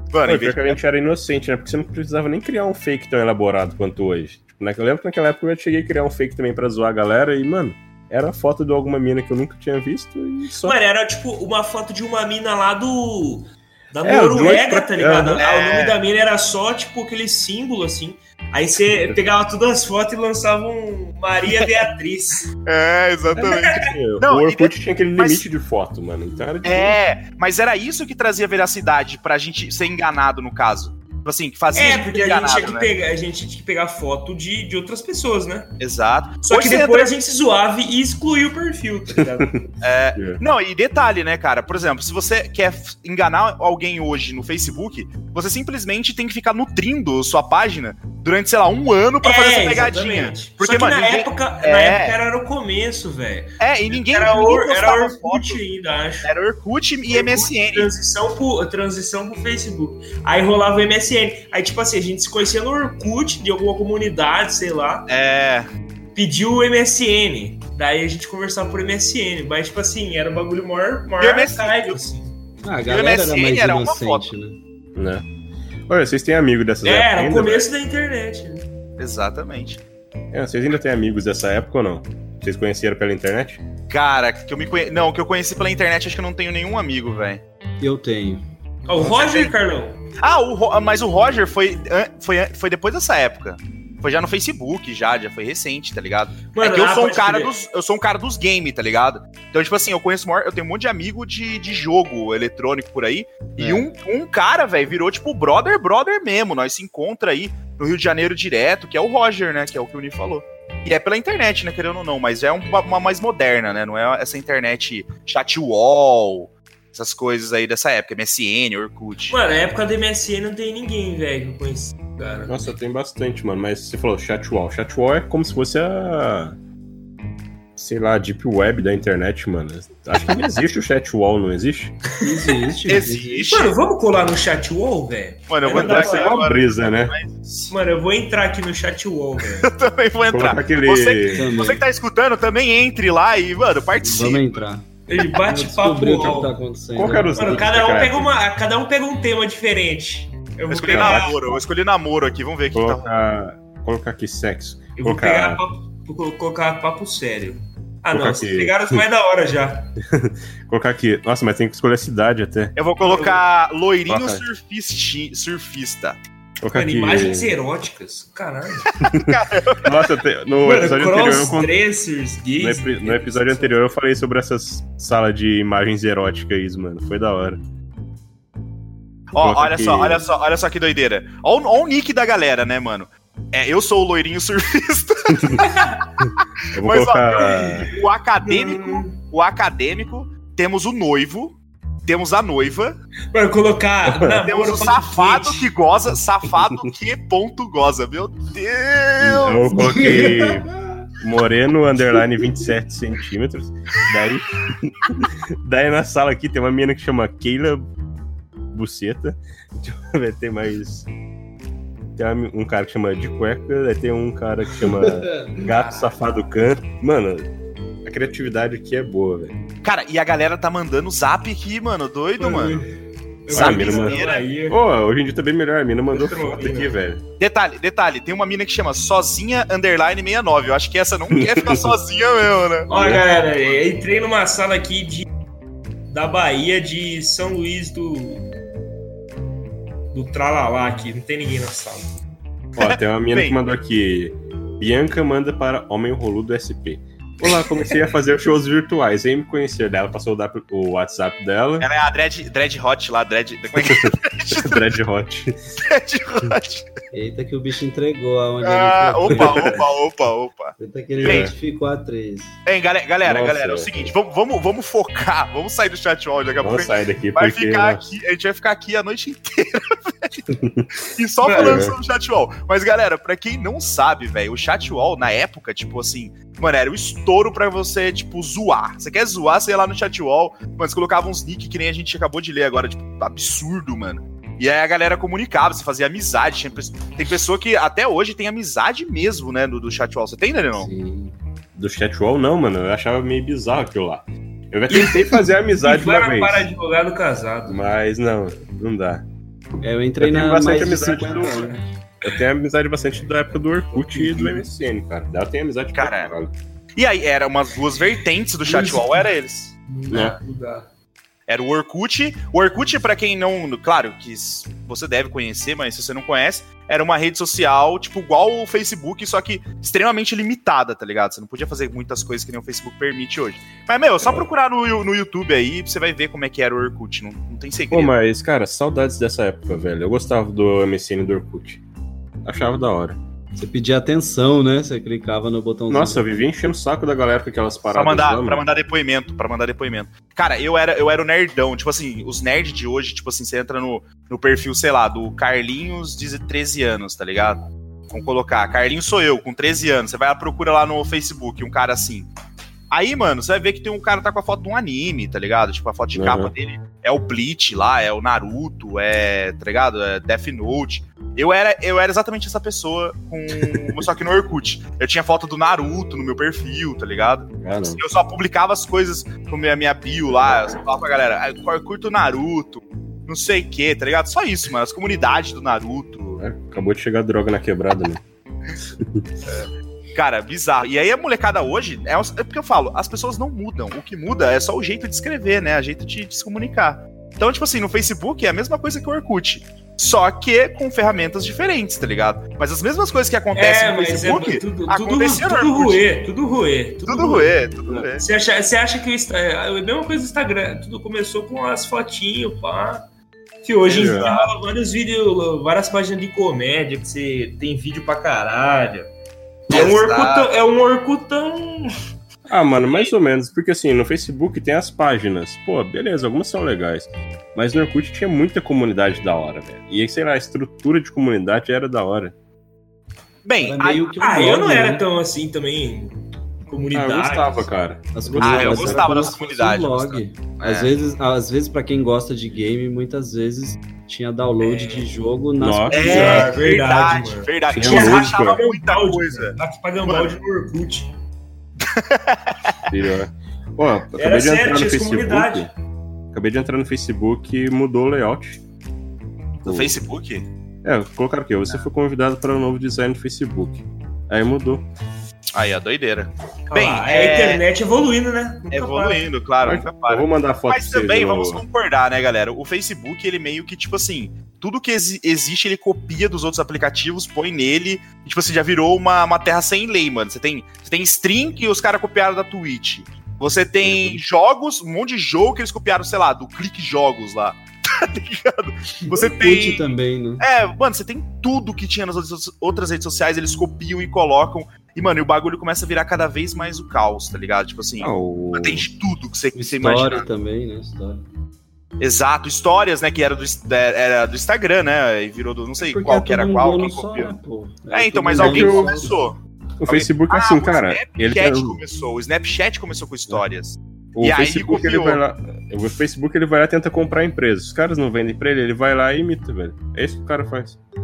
Mano, Pô, pior que a gente era inocente, né? Porque você não precisava nem criar um fake tão elaborado quanto hoje. Tipo, né? Eu lembro que naquela época eu cheguei a criar um fake também pra zoar a galera e, mano, era a foto de alguma mina que eu nunca tinha visto e só. Mano, era tipo uma foto de uma mina lá do. Da É, o Noruega, Drake- tá ligado? é. Ah, O nome da mina era só, tipo, aquele símbolo, assim. Aí você pegava todas as fotos e lançava um Maria Beatriz. É, exatamente. Não, o e Orkut tinha aquele mas- limite de foto, mano. Então era de... É, mas era isso que trazia veracidade pra gente ser enganado, no caso. Tipo Assim, que fazia É, porque a gente, tinha que né? pegar, a gente tinha que pegar foto de, de outras pessoas, né? Exato. Só Hoje que você depois a gente se zoava e excluiu o perfil, tá ligado? entra- Não, e detalhe, né, cara? Por exemplo, se você quer f- enganar alguém hoje no Facebook, você simplesmente tem que ficar nutrindo sua página durante, sei lá, um ano pra fazer essa pegadinha. É, exatamente. Porque, Só que mano, na, ninguém- época, na É. época era o começo, velho. É, e ninguém Era, ninguém or, era postava Orkut foto. ainda, acho. Era Orkut e Orkut, MSN. Transição pro, transição pro Facebook. Aí rolava o MSN. Aí, tipo assim, a gente se conhecia no Orkut de alguma comunidade, sei lá. É. Pediu o MSN. Daí a gente conversava por MSN. Mas, tipo assim, era um bagulho maior, maior E o MSN? arcaico, assim. Ah, a galera era MSN mais né? era uma inocente, né? Né? Olha, vocês têm amigo dessas É, era o ainda? começo da internet. né? Exatamente. É, vocês ainda têm amigos dessa época ou não? Vocês conheceram pela internet? Cara, que eu me conhe... Não, que eu conheci pela internet, acho que eu não tenho nenhum amigo, velho. Eu tenho. Ó, o Roger, Carlão. Ah, o Ro- mas o Roger foi, an- foi, an- foi depois dessa época. Foi já no Facebook, já, já foi recente, tá ligado? é que eu ah, sou um pode cara crer. dos, eu sou um cara dos games, tá ligado? Então, tipo assim, eu conheço maior, eu tenho um monte de amigo de, de jogo eletrônico por aí. E É. um, um cara, velho, virou tipo brother, brother mesmo. Nós se encontra aí no Rio de Janeiro direto, que é o Roger, né? Que é o que o Ni falou. E é pela internet, né? Querendo ou não, mas é um- uma, uma mais moderna, né? Não é essa internet chatwall, essas coisas aí dessa época, MSN, Orkut. Mano, na época do MSN não tem ninguém, velho, que eu conheci, cara. Nossa, eu tenho bastante, mano. Mas você falou chatwall. Chatwall é como se fosse a. sei lá, deep web da internet, mano. Acho que não existe o chat wall, não existe? Existe. Existe. Mano, vamos colar no chat wall, velho? Mano, eu vou Vai entrar mandar aqui Isso é uma agora. brisa, né? Mano, eu vou entrar aqui no chat wall, velho. Eu também vou entrar. Colocar aquele... Você- Também. Você que tá escutando, também entre lá e, mano, Vamos participe. entrar. Ele Vamos bate papo descobrir o que que tá wall. acontecendo. Qual que era o Mano, cada é um, pega uma, cada um pega um tema diferente. Eu Eu vou escolhi pegar, namoro, eu escolhi namoro aqui, vamos ver aqui. Tá... Colocar... Colocar aqui sexo. eu vou Colocar- pegar papo, vou colocar papo sério. Ah, não, Colocar vocês aqui. pegaram os mais da hora já. Colocar aqui... Nossa, mas tem que escolher a cidade até. Eu vou colocar loirinho Coloca. surfisti- surfista. Colocar Mano, aqui... imagens eróticas. Caralho. Nossa, tem- no Mano, episódio anterior eu contei... crossdressers, No, gays. epi- no episódio anterior eu falei sobre essas salas de imagens eróticas, mano. Foi da hora. Ó, Coloca olha aqui. só, olha só, olha só que doideira. Ó, o- ó o nick da galera, né, mano? É, eu sou o loirinho surfista, Eu vou Mas, ó, colocar. o acadêmico, o acadêmico, temos o noivo, temos a noiva, Mano, colocar. temos namoro o com um safado gente. que goza, safado que ponto goza. Meu Deus! eu coloquei moreno underline 27 centímetros. Daí, daí na sala aqui tem uma menina que chama Keila Buceta. Deixa eu ver, tem mais. Tem uma- um cara que chama de cueca, daí tem um cara que chama gato safado can. Mano, a criatividade aqui é boa, velho. Cara, e a galera tá mandando zap aqui, mano. Doido, mano. Eu Sabe, vi isso mano? na Bahia. Pô, hoje em dia tá bem melhor, a mina mandou foto aqui, velho. Detalhe, detalhe, tem uma mina que chama Sozinha Underline 69. Eu acho que essa não quer ficar sozinha mesmo, né? Ó, galera, eu entrei numa sala aqui de da Bahia, de São Luís do do Tralalá aqui, não tem ninguém na sala. Ó, tem uma mina Bem. que mandou aqui. Bianca manda para Homem Roludo SP. Olá, comecei a fazer shows virtuais. Vem me conhecer dela, passou o da- o WhatsApp dela, Ela é a Dread, dread Hot lá, Dread. Como é que é? Dread Hot. Dread Hot. Eita que o bicho entregou aonde Ah, ele opa, opa, opa, opa. foi. Eita que ele Bem. identificou a três. Hein, galera, galera, Nossa, galera é o velho. seguinte, vamos, vamos, vamos focar, vamos sair do chat wall daqui a pouco. Vamos a gente sair daqui, Vai porque. ficar nossa, aqui, a gente vai ficar aqui a noite inteira, velho. E só É. Mano. falando sobre o chat wall. Mas, galera, pra quem não sabe, velho, o chat wall, na época, tipo assim, mano, era o estouro pra você, tipo, zoar. Você quer zoar, você ia lá no chat wall, mano, você colocava uns nick que nem a gente acabou de ler agora, tipo, absurdo, mano. E aí a galera comunicava, você fazia amizade. Tinha pe- Tem pessoa que até hoje tem amizade mesmo, né, do, do chat wall. Você tem, Daniel? Sim. Do chat wall, não, mano. Eu achava meio bizarro aquilo lá. Eu já tentei fazer amizade E uma vai vez. para de jogar no casado. Mas não, não dá. É, eu entrei Eu tenho na bastante mais de amizade 50 do- anos. Eu tenho amizade bastante da época do Orkut e do MSN, cara. Daí Eu tenho amizade pra Cara, caralho. E aí, eram umas duas vertentes do chat wall, era eles. dá, Era o Orkut. O Orkut, pra quem não. Claro que s- você deve conhecer, mas se você não conhece, era uma rede social, tipo, igual o Facebook, só que extremamente limitada, tá ligado? Você não podia fazer muitas coisas que nem o Facebook permite hoje. Mas, meu, só procurar no, Yu- no YouTube aí, você vai ver como é que era o Orkut. Não, não tem Pô, segredo. mas, cara, saudades dessa época, velho. Eu gostava do MSN e do Orkut. Achava da hora. Você pedia atenção, né? Você clicava no botãozinho. Nossa, eu vivia enchendo o saco da galera com aquelas Pra paradas. mandar, lá, mano. pra mandar depoimento, pra mandar depoimento. Cara, eu era, eu era o nerdão. Tipo assim, os nerds de hoje, tipo assim, você entra no, no perfil, sei lá, do Carlinhos de 13 anos, tá ligado? Vamos colocar, Carlinhos sou eu, com 13 anos. Você vai à procura lá no Facebook, um cara assim. Aí, mano, você vai ver que tem um cara que tá com a foto de um anime, tá ligado? Tipo, a foto de Uhum. capa dele é o Bleach lá, é o Naruto, é, tá ligado? É Death Note. Eu era, eu era exatamente essa pessoa, com, só que no Orkut. Eu tinha foto do Naruto no meu perfil, tá ligado? Ah, não. Eu só publicava as coisas com a minha, minha bio lá, eu só falava pra galera, "Ah, eu curto Naruto, não sei o que, tá ligado? Só isso, mano, as comunidades do Naruto. É, Acabou de chegar droga na quebrada, né? Cara, bizarro. E aí a molecada hoje, é, os- é porque eu falo, as pessoas não mudam. O que muda é só o jeito de escrever, né? O jeito de, de se comunicar. Então, tipo assim, no Facebook é a mesma coisa que o Orkut. Só que com ferramentas diferentes, tá ligado? Mas as mesmas coisas que acontecem É, no mas é Facebook, tudo, tudo, aconteceu no tudo Orkut. ruê, tudo ruê. tudo ruê, tudo ruê. Você acha, você acha que o Instagram. A mesma coisa do Instagram, tudo começou com as fotinhos, pá. Que hoje em dia Exato. rola vários vídeos, várias páginas de comédia, que você tem vídeo pra caralho. É um, Exato. orcutão, é um orcutão. Ah, mano, mais ou menos. Porque assim, no Facebook tem as páginas. Pô, beleza, algumas são legais. Mas no Orkut tinha muita comunidade da hora, velho. E aí, sei lá, a estrutura de comunidade era da hora. Ah, Bem, Era aí, meio que um Ah, eu não blog, era né? tão assim também. Ah, eu comunidades. gostava, cara. As Ah, eu comunidades gostava eram dessa como se fosse comunidade, Um eu blog. Às É. vezes, às vezes para quem gosta de game, muitas vezes tinha download de jogo nas Nossa. É, É, verdade, verdade, verdade. mano. é um Tinha Tinha luz, rachava cara. muita coisa. Tá pagando Mano. balde no Orkut. Pior. Pô, acabei Era de sério, entrar no tinha essa Facebook. Acabei de entrar no Facebook e mudou o layout. No O- Facebook? É, colocaram aqui, você foi convidado para um novo design do Facebook. Aí mudou. Aí, a doideira. Olha Bem, lá, é- é a internet evoluindo, né? Nunca Evoluindo, claro, Mas nunca eu para. vou mandar a foto Mas pra vocês também, no- vamos concordar, né, galera? O Facebook, ele meio que, tipo assim, tudo que exi- existe, ele copia dos outros aplicativos, põe nele. E, tipo assim, já virou uma, uma terra sem lei, mano. Você tem, você tem stream que os caras copiaram da Twitch. Você tem jogos, um monte de jogo que eles copiaram, sei lá, do Clique Jogos lá. Tá ligado? Você Orkut tem. também, né? É, mano, você tem tudo que tinha nas outras- outras redes sociais, eles copiam e colocam. E, mano, e o bagulho começa a virar cada vez mais o caos, tá ligado? Tipo assim, Ah, o... tem de tudo que você, que você História imagina. também, né? História. Exato, histórias, né? Que era do, da- era do Instagram, né? E virou do. Não sei Porque qual é que era tudo um qual, dono quem só, copiou. né, pô? É, então, tudo mas um alguém dono só. começou. o Facebook é assim, cara. O Ele Snapchat tem- começou, o Snapchat começou com histórias. O E aí Facebook, ele copiou. vai lá, o Facebook ele vai lá e tenta comprar a empresa. Os caras não vendem pra ele, ele vai lá e imita, velho. É isso que o cara faz.